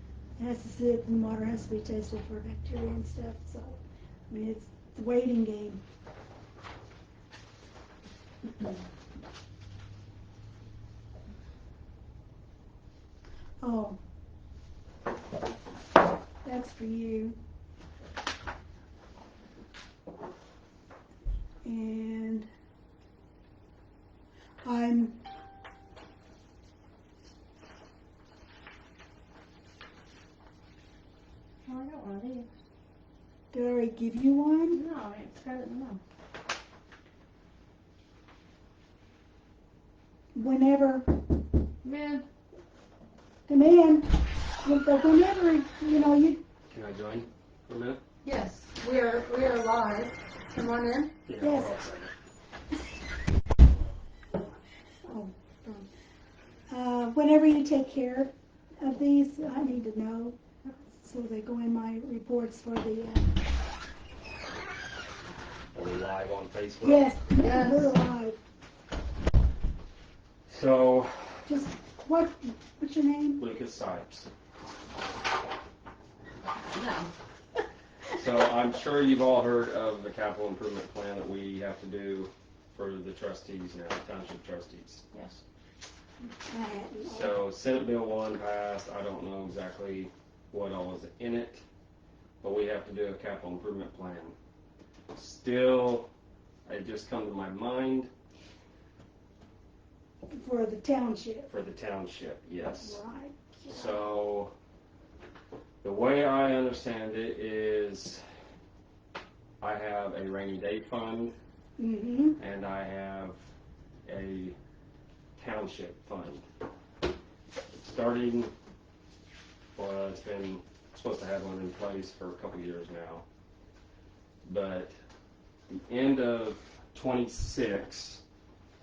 has to sit, and the water has to be tested for bacteria and stuff, so, I mean, it's the waiting game. Oh. That's for you. And I'm Well, I don't want to leave. Did I already give you one? No, I mean, it's better than none. Whenever, Man, come in. But whenever, you know, you, Can I join for a minute? yes, we are, we are live. Come on in. Yeah, Yes. we're all excited. uh, whenever you take care of these, I need to know. So they go in my reports for the, uh, Are we live on Facebook? yes, Yes. we're alive. So, Just, what, what's your name? Lucas Sipes. no. So I'm sure you've all heard of the capital improvement plan that we have to do for the trustees now, township trustees. Yes. I hadn't. So Senate Bill one passed, I don't know exactly what all is in it, but we have to do a capital improvement plan. Still, it just come to my mind For the township. for the township, yes. Right. So, the way I understand it is, I have a rainy day fund Mm-hmm. and I have a township fund. Starting, well, it's been, supposed to have one in place for a couple years now. But the end of twenty-six,